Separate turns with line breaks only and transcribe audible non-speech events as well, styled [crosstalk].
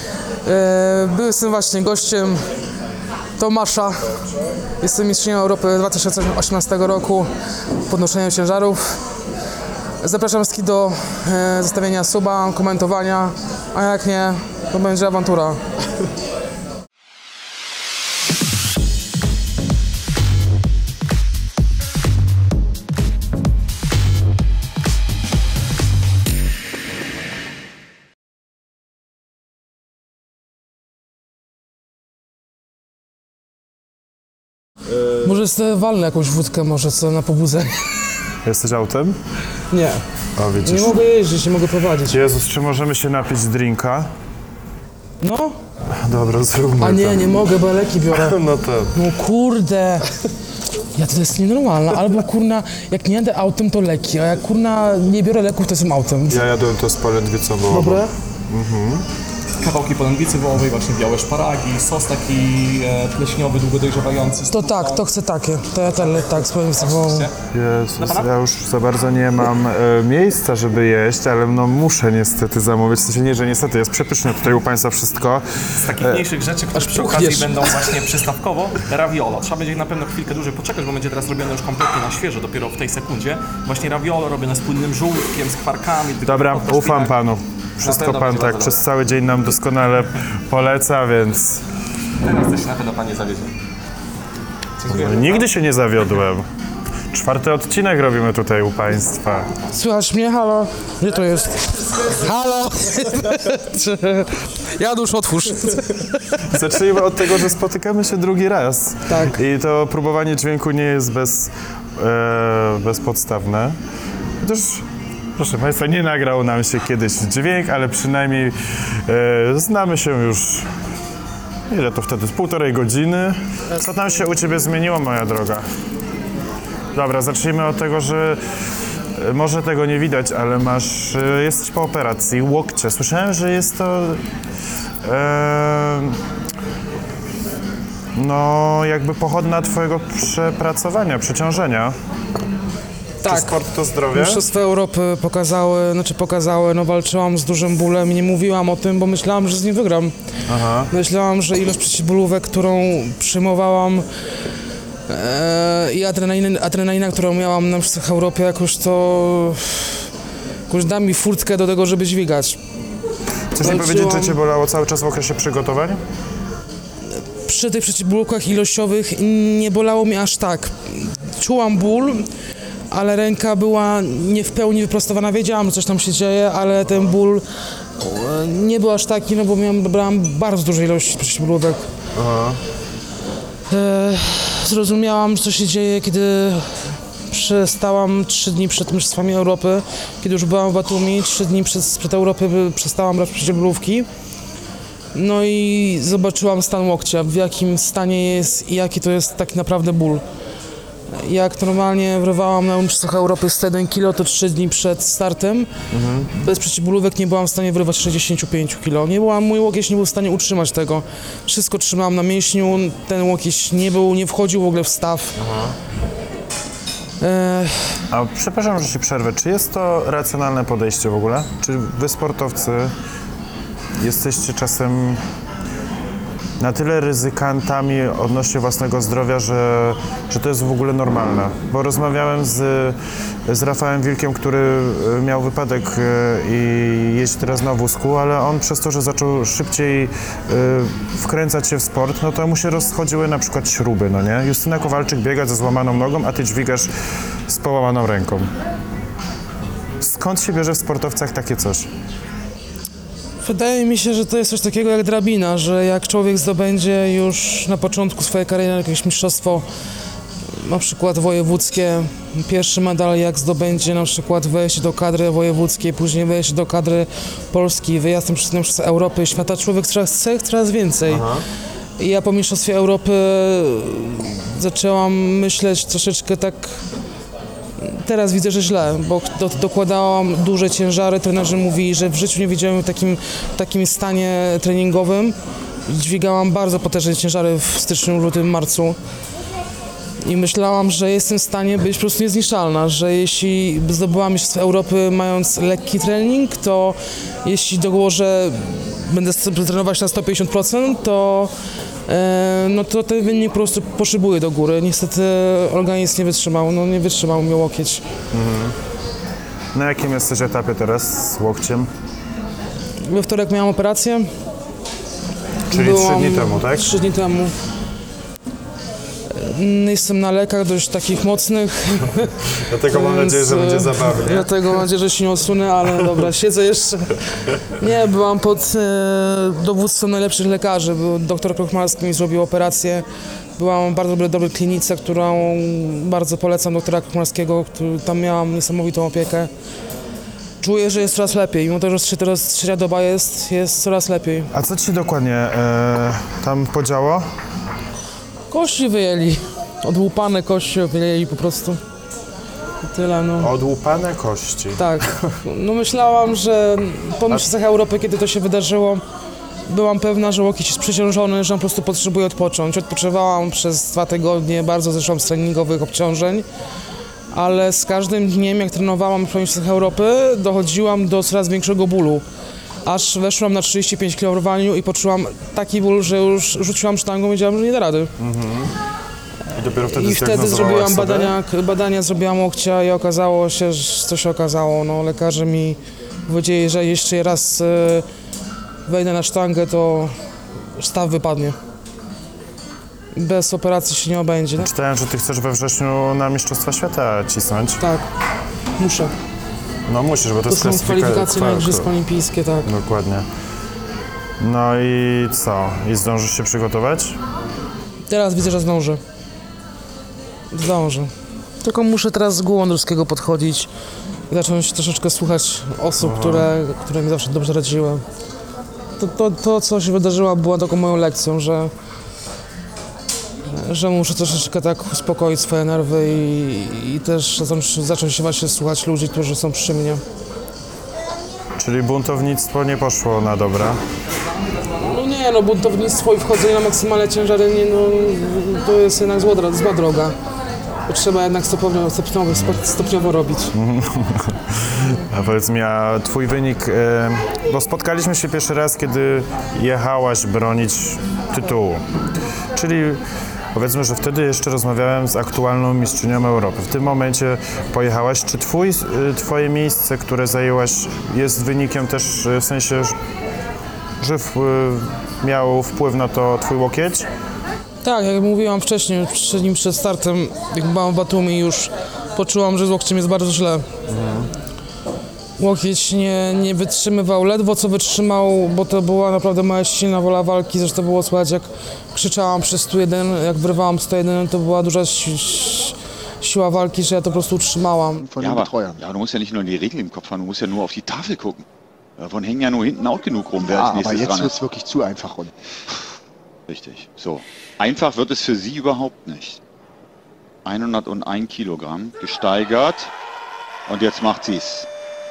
E, Byłem jestem właśnie gościem Tomasza. Jestem mistrzynią Europy 2018 roku w podnoszeniu ciężarów. Zapraszam wszystkich do e, zostawienia suba, komentowania, a jak nie, to będzie awantura. Sobie walnę jakąś wódkę, może co na pobudzenie. [laughs]
Jesteś autem?
Nie,
widzisz.
nie mogę jeździć, nie mogę prowadzić.
Jezus, czy możemy się napić drinka?
No,
Dobra, zróbmy
a
to.
nie, nie mogę, bo leki biorę. [laughs]
No to.
No kurde. Ja to jest nienormalne. Albo kurna, jak nie jadę autem, to leki, a jak kurna nie biorę leków, to jestem autem.
Ja jadłem to z wołową.
Dobre?
Kawałki polędwicy wołowej, właśnie białe szparagi, sos taki e, pleśniowy, długo dojrzewający.
To tak, to chcę takie. To ja ten, tak, spowiem sobą.
Jezus, ja już za bardzo nie mam e, miejsca, żeby jeść, ale no muszę niestety zamówić. W sensie nie, że niestety, jest przepyszne tutaj u Państwa wszystko.
Z takich mniejszych rzeczy, które przy
puchniesz.
okazji będą właśnie przystawkowo, raviolo. Trzeba będzie na pewno chwilkę dłużej poczekać, bo będzie teraz robione już kompletnie na świeżo, dopiero w tej sekundzie. Właśnie raviolo robione z płynnym żółtkiem, z kwarkami. tylko
Dobra, ufam. Panu. Wszystko Pan tak przez cały dzień nam doskonale poleca, więc
Teraz też na pewno Panie zawiedzie. Dziękuję.
nigdy się nie zawiodłem. Czwarty odcinek robimy tutaj u Państwa.
Słychać mnie? Halo? Gdzie to jest? Halo? [laughs] Janusz, otwórz.
Zacznijmy od tego, że spotykamy się drugi raz.
Tak.
I to próbowanie dźwięku nie jest bez, e, bezpodstawne. Chociaż, proszę Państwa, nie nagrał nam się kiedyś dźwięk, ale przynajmniej e, znamy się już. Ile to wtedy? Z półtorej godziny. Co tam się u Ciebie zmieniło, moja droga? Dobra, zacznijmy od tego, że e, może tego nie widać, ale masz, e, jesteś po operacji łokcie. Słyszałem, że jest to e, no jakby pochodna twojego przepracowania, przeciążenia. Czy
Tak.
sport to zdrowie?
Mistrzostwa Europy pokazały, znaczy pokazały, no walczyłam z dużym bólem i nie mówiłam o tym, bo myślałam, że z nim wygram.
Aha.
Myślałam, że ilość przeciwbólówek, którą przyjmowałam e, i adrenalina, adrenalina, którą miałam na Mistrzostwach Europy, jakoś to jakoś da mi furtkę do tego, żeby dźwigać.
Chcesz mi powiedzieć, że cię bolało cały czas w okresie przygotowań?
Przy tych przeciwbólówkach ilościowych nie bolało mnie aż tak. Czułam ból, ale ręka była nie w pełni wyprostowana. Wiedziałam, że coś tam się dzieje, ale ten ból e, nie był aż taki, no bo miałam, brałam bardzo dużą ilość przeciwbólówek. E, zrozumiałam, co się dzieje, kiedy przestałam trzy dni przed Mistrzostwami Europy, kiedy już byłam w Batumi, trzy dni przed, przed Europy przestałam brać przeciwbólówki. No i zobaczyłam stan łokcia, w jakim stanie jest i jaki to jest tak naprawdę ból. Jak normalnie wrywałam na Mistrzostwach Europy 101 kg, to 3 dni przed startem bez przeciwbólówek nie byłam w stanie wyrywać 65 kg. Nie byłam, mój łokieć nie był w stanie utrzymać tego. Wszystko trzymałam na mięśniu, ten łokieć nie był, nie wchodził w ogóle w staw. E,
A przepraszam, że ci przerwę. Czy jest to racjonalne podejście w ogóle? Czy wy sportowcy jesteście czasem na tyle ryzykantami odnośnie własnego zdrowia, że, że to jest w ogóle normalne? Bo rozmawiałem z, z Rafałem Wilkiem, który e, miał wypadek e, i jeździ teraz na wózku, ale on przez to, że zaczął szybciej e, wkręcać się w sport, no to mu się rozchodziły na przykład śruby, no nie? Justyna Kowalczyk biega ze złamaną nogą, a ty dźwigasz z połamaną ręką. Skąd się bierze w sportowcach takie coś?
Wydaje mi się, że to jest coś takiego jak drabina, że jak człowiek zdobędzie już na początku swojej kariery jakieś mistrzostwo, na przykład wojewódzkie, pierwszy medal jak zdobędzie na przykład wejście do kadry wojewódzkiej, później wejście do kadry Polski, wyjazd na przykład przez Europy i świata, człowiek coraz chce coraz więcej. I ja po mistrzostwie Europy zaczęłam myśleć troszeczkę tak Teraz widzę, że źle, bo do, dokładałam duże ciężary. Trenerzy mówili, że w życiu nie widziałem w takim, takim stanie treningowym. Dźwigałam bardzo potężne ciężary w styczniu, lutym, marcu. I myślałam, że jestem w stanie być po prostu niezniszczalna, że jeśli zdobyłam Mistrzostwo Europy mając lekki trening, to jeśli dołożę, będę trenować na 150%, to, e, no to ten wynik po prostu poszybuje do góry. Niestety organizm nie wytrzymał, no nie wytrzymał mi łokieć.
Na jakim jesteś etapie teraz z łokciem?
We wtorek miałam operację.
Czyli trzy dni temu, tak?
Trzy dni temu. Mm, Jestem na lekach dość takich mocnych. [laughs]
Dlatego mam nadzieję, że będzie
e,
zabawnie.
Dlatego mam nadzieję, że się nie odsunę, ale [laughs] dobra, siedzę jeszcze. Nie, byłam pod e, dowództwem najlepszych lekarzy. Był Doktor Krochmalski mi zrobił operację. Byłam w bardzo dobrej, dobrej klinice, którą bardzo polecam doktora Krochmalskiego. który- Tam miałam niesamowitą opiekę. Czuję, że jest coraz lepiej. Mimo tego, że teraz trzecia doba jest, jest coraz lepiej.
A co ci dokładnie e, tam podziało?
Kości wyjęli. Odłupane kości wyjęli po prostu. I Tyle, no.
Odłupane kości.
Tak. [laughs] No myślałam, że po mistrzostwach Europy, kiedy to się wydarzyło, byłam pewna, że łokieć jest przeciążony, że on po prostu potrzebuje odpocząć. Odpoczywałam przez dwa tygodnie, bardzo zeszłam z treningowych obciążeń, ale z każdym dniem, jak trenowałam po mistrzostwach Europy, dochodziłam do coraz większego bólu. Aż weszłam na 35 kg w rwaniu i poczułam taki ból, że już rzuciłam sztangą i wiedziałam, że nie da rady.
I dopiero wtedy
I wtedy
zdiagnozowałaś
zrobiłam
sobie?
badania, badania zrobiłam łokcia i okazało się, że co się okazało. No, lekarze mi powiedzieli, że jeszcze raz e, wejdę na sztangę, to staw wypadnie. Bez operacji się nie obędzie. No,
Czytałem, że ty chcesz we wrześniu na Mistrzostwa Świata cisnąć.
tak, muszę.
No musisz, bo to,
To
jest
są
klasyfika-
kwalifikacje na
tak,
Igrzyska Olimpijskie, tak.
Dokładnie. No i co? I zdążysz się przygotować?
Teraz widzę, że zdążę. Zdążę. Tylko muszę teraz z Gołądrowskiego podchodzić i zacząć troszeczkę słuchać osób, które, które mi zawsze dobrze radziły. To, to, to, co się wydarzyło, było taką moją lekcją, że, że muszę troszeczkę tak uspokoić swoje nerwy i, i też zacząć, się właśnie słuchać ludzi, którzy są przy mnie.
Czyli buntownictwo nie poszło na dobre.
No nie, no buntownictwo i wchodzenie na maksymalne ciężary, nie, no, to jest jednak zła, zła droga. Trzeba jednak stopniowo, stopniowo, stopniowo robić. [laughs]
A powiedz mi, a twój wynik, e, bo spotkaliśmy się pierwszy raz, kiedy jechałaś bronić tytułu. Czyli powiedzmy, że wtedy jeszcze rozmawiałem z aktualną mistrzynią Europy. W tym momencie pojechałaś. Czy twój, e, twoje miejsce, które zajęłaś, jest wynikiem też e, w sensie, że- e, miał wpływ na to twój łokieć?
Tak, jak mówiłam wcześniej, przed nim przed startem, jak byłam w Batumi już poczułam, że z łokciem jest bardzo źle. Łokieć nie, nie wytrzymywał, ledwo co wytrzymał, bo to była naprawdę moja silna wola walki. Zresztą było słychać, jak krzyczałam przez 101, jak wyrwałam 101, to była duża si si siła walki, że ja to po prostu utrzymałam.
Ja, aber ja, du musst ja nicht nur die Regel im Kopf haben, du musst ja nur auf die Tafel gucken. Davon hängen ja nur hinten auch genug rum, wer
Ja,
als
aber
nächstes
jetzt
dran
wird es wirklich zu einfach, Ronny.
Richtig. So. Einfach wird es für sie überhaupt nicht. 101 Kilogramm gesteigert. Und jetzt macht sie es.